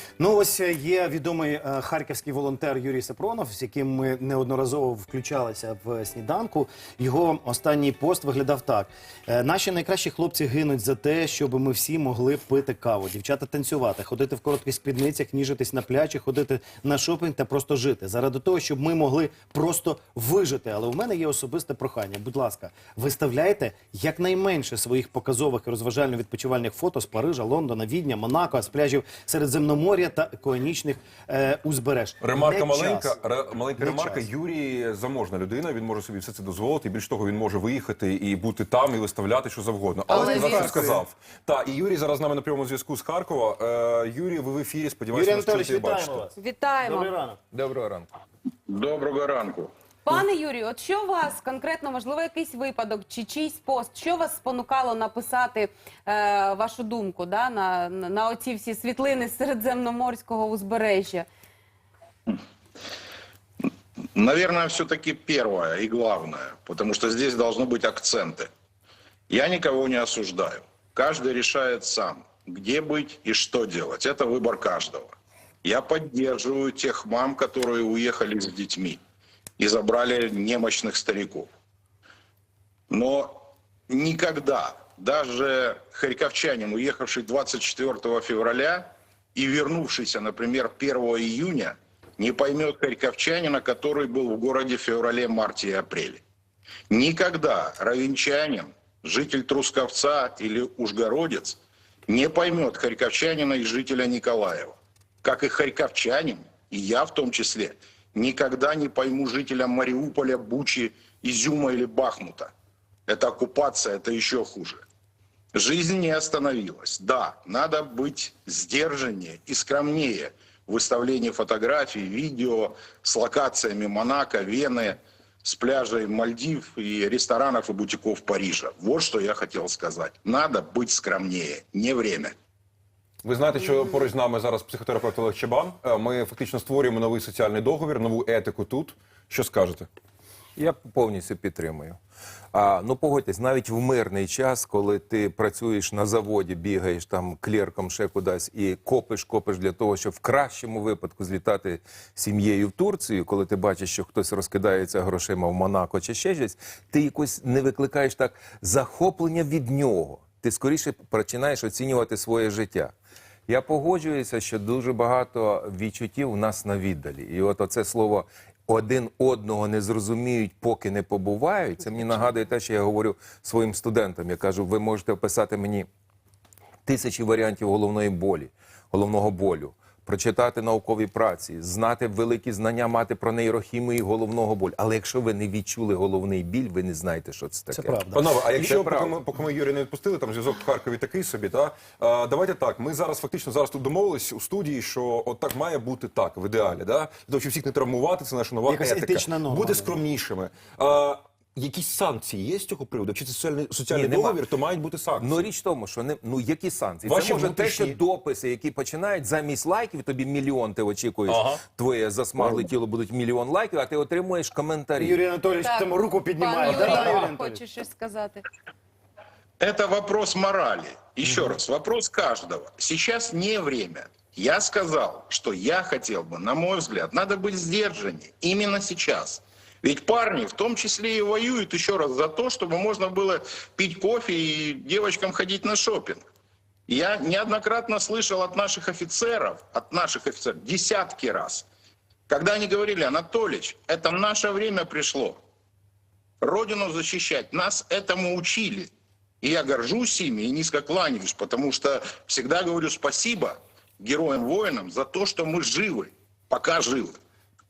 Ну, ось е, є відомий е, харківський волонтер Юрій Сапронов, з яким ми неодноразово включалися в сніданку. Його останній пост виглядав так: Е, наші найкращі хлопці гинуть за те, щоб ми всі могли пити каву, дівчата танцювати, ходити в коротких спідницях, ніжитись на пляжі, ходити на шопінг та просто жити. Заради того, щоб ми могли просто вижити. Але у мене є особисте прохання. Будь ласка, виставляйте якнайменше своїх показових і розважально-відпочивальних фото з Парижа, Лондона, Відня, Монако, з пляжів Середземномор'я та океанічних е, узбереж. Ремарка Не маленька, ре, маленька Не ремарка. час. Юрій заможна людина, він може собі все це дозволити. І більш того, він може виїхати і бути там, і виставляти що завгодно. Але, Але сказав, що сказав. Так, і Юрій зараз з нами на прямому зв'язку з Харкова. Е, Юрій, ви в ефірі. Сподіваюся, Юрій нас Анатолійович, вітаємо бачите. вас. Вітаємо. Добрий ранок. Доброго ранку. Доброго ранку. Пане Юрію, от що вас конкретно можливо якийсь випадок чи чийсь пост, що вас спонукало написати е, вашу думку да, на, на, оці всі світлини з середземноморського узбережжя? Наверное, все-таки первое и главное, потому что здесь должны быть акценты. Я никого не осуждаю. Каждый решает сам, где быть и что делать. Это выбор каждого. Я поддерживаю тех мам, которые уехали с детьми. И забрали немощных стариков. Но никогда даже харьковчанин, уехавший 24 февраля и вернувшийся, например, 1 июня, не поймет харьковчанина, который был в городе в феврале, марте и апреле. Никогда равенчанин, житель Трусковца или Ужгородец не поймет харьковчанина и жителя Николаева. Как и харьковчанин, и я в том числе, никогда не пойму жителя Мариуполя, Бучи, Изюма или Бахмута. Это оккупация, это еще хуже. Жизнь не остановилась. Да, надо быть сдержаннее и скромнее в выставлении фотографий, видео с локациями Монако, Вены, с пляжей Мальдив и ресторанов и бутиков Парижа. Вот что я хотел сказать. Надо быть скромнее. Не время. Ви знаєте, що поруч з нами зараз психотерапевт Олег Чебан. Е, Ми фактично створюємо новий соціальний договір, нову етику тут. Що скажете? Я повністю підтримую. А, ну погодьтесь, навіть в мирний час, коли ти працюєш на заводі, бігаєш там клерком ще кудись і копиш, копиш для того, щоб в кращому випадку злітати сім'єю в Турцію, коли ти бачиш, що хтось розкидається грошима в Монако чи ще щось, ти якось не викликаєш так захоплення від нього. Ти скоріше починаєш оцінювати своє життя. Я погоджуюся, що дуже багато відчуттів у нас на віддалі. І от оце слово один одного не зрозуміють, поки не побувають. Це мені нагадує те, що я говорю своїм студентам. Я кажу, ви можете описати мені тисячі варіантів головної болі, головного болю, прочитати наукові праці, знати великі знання, мати про нейрохімію і головного болю. Але якщо ви не відчули головний біль, ви не знаєте, що це таке. Це правда. Панове, а якщо поки правда. ми, поки ми Юрія не відпустили, там зв'язок в Харкові такий собі, та а, давайте так. Ми зараз фактично зараз тут домовились у студії, що от так має бути так в ідеалі, да? Для всіх не травмувати, це наша нова Якась етика. етична норма, Бути скромнішими. А, якісь санкції є з цього приводу? Чи це соціальний, соціальний Ні, договір, то мають бути санкції. Ну річ в тому, що не ну які санкції? Ваші це може внутрішні. те, що дописи, які починають замість лайків, тобі мільйон ти очікуєш. Ага. Твоє засмагле тіло будуть мільйон лайків, а ти отримуєш коментарі. Юрій Анатольевич Так, там руку піднімає. Пан Да, да, Юрій хоче щось сказати. Это вопрос морали. Еще раз, вопрос каждого. Сейчас не время. Я сказал, что я хотел бы, на мой взгляд, надо быть сдержаннее именно сейчас. Ведь парни, в том числе и воюют еще раз за то, чтобы можно было пить кофе и девочкам ходить на шопинг. Я неоднократно слышал от наших офицеров, от наших офицеров, десятки раз, когда они говорили, Анатолич, это наше время пришло. Родину защищать. Нас этому учили. И я горжусь ими и низко кланяюсь, потому что всегда говорю спасибо героям-воинам за то, что мы живы, пока живы.